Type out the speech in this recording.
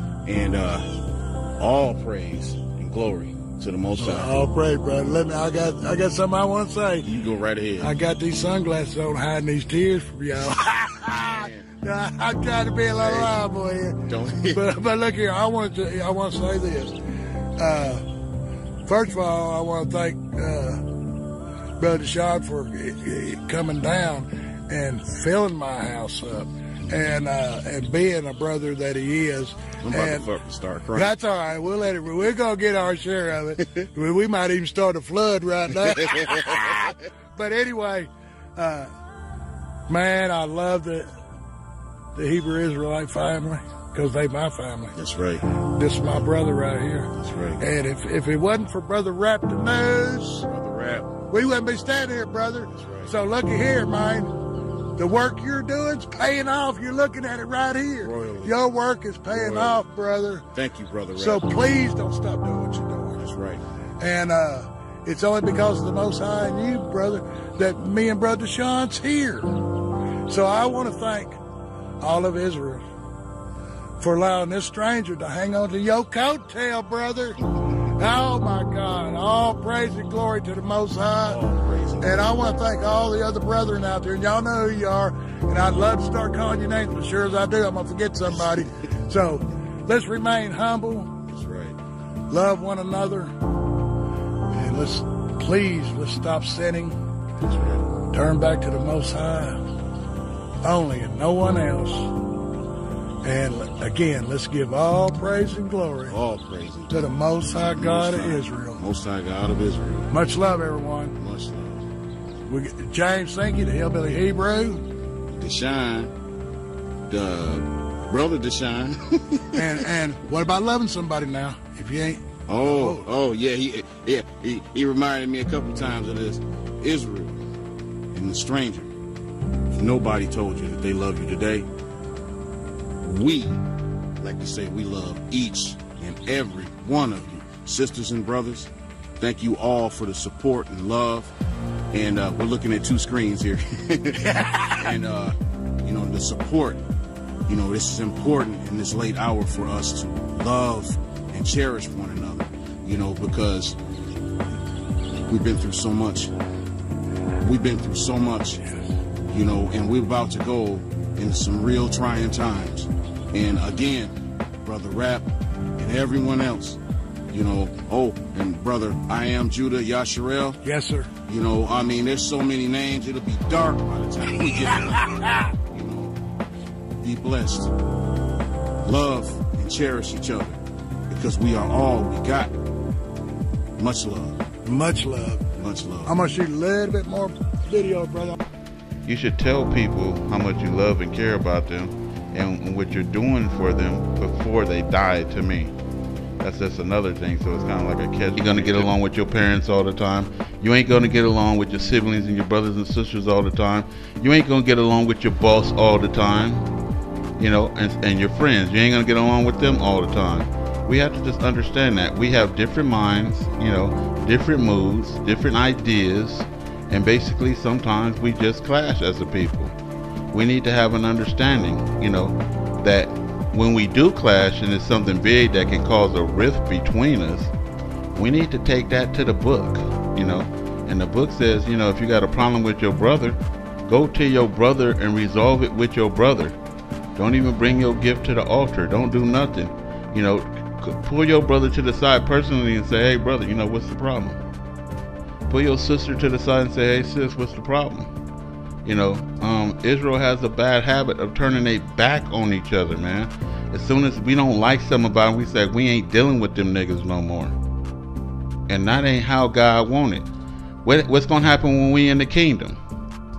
And uh, all praise and glory to the Most High. All praise, brother. Let me. I got. I got something I want to say. You go right ahead. I got these sunglasses on, hiding these tears from y'all. I'm trying to be a little loud boy here. Don't. But but look here. I want to. I want to say this. Uh, first of all, I want to thank uh, Brother Shad for coming down and filling my house up, and uh, and being a brother that he is I'm about And- to fucking start crying. That's all right. We'll let it. We're gonna get our share of it. we we might even start a flood right now. but anyway, uh, man, I love the the Hebrew Israelite family because they my family. That's right. This is my brother right here. That's right. And if if it wasn't for Brother Rap the News, Brother Rap. we wouldn't be standing here, brother. right. So lucky here, man. The work you're doing's paying off. You're looking at it right here. Royally. Your work is paying Royally. off, brother. Thank you, Brother Rap. So please don't stop doing what you're doing. That's right. And uh, it's only because of the Most High and you, brother, that me and Brother Sean's here. So I want to thank all of Israel for allowing this stranger to hang on to your coattail, brother. Oh my God! All praise and glory to the Most High. And I want to thank all the other brethren out there. And y'all know who you are. And I'd love to start calling your names, but sure as I do, I'm gonna forget somebody. so let's remain humble That's right. love one another, and let's please let's stop sinning. That's right. Turn back to the Most High, only and no one else. And again, let's give all praise and glory All praise and to the Most High God of Israel. Most High God of Israel. Much love, everyone. Much love. We get James Sankey, the hillbilly Hebrew, Deshaun, the brother Deshaun. and and what about loving somebody now? If you ain't, oh, oh yeah, he yeah he, he reminded me a couple times of this. Israel and the stranger. If nobody told you that they love you today, we like to say we love each and every one of you, sisters and brothers. Thank you all for the support and love. And uh, we're looking at two screens here. and uh, you know the support. You know this is important in this late hour for us to love and cherish one another. You know because we've been through so much. We've been through so much. You know, and we're about to go into some real trying times. And again, brother Rap and everyone else. You know, oh, and brother, I am Judah Yasharel. yes, sir. You know, I mean, there's so many names, it'll be dark by the time we get there. You know, be blessed. Love and cherish each other because we are all we got. Much love. Much love. Much love. I'm gonna shoot a little bit more video, brother. You should tell people how much you love and care about them and what you're doing for them before they die to me. That's just another thing. So it's kind of like a catch. You're going to get along with your parents all the time. You ain't going to get along with your siblings and your brothers and sisters all the time. You ain't going to get along with your boss all the time. You know, and, and your friends. You ain't going to get along with them all the time. We have to just understand that. We have different minds, you know, different moods, different ideas. And basically, sometimes we just clash as a people. We need to have an understanding, you know, that when we do clash and it's something big that can cause a rift between us, we need to take that to the book, you know. And the book says, you know, if you got a problem with your brother, go to your brother and resolve it with your brother. Don't even bring your gift to the altar. Don't do nothing. You know, pull your brother to the side personally and say, hey, brother, you know, what's the problem? Pull your sister to the side and say, hey, sis, what's the problem? You know, um, Israel has a bad habit of turning their back on each other, man. As soon as we don't like something about them, we say we ain't dealing with them niggas no more. And that ain't how God wanted. What, what's gonna happen when we in the kingdom?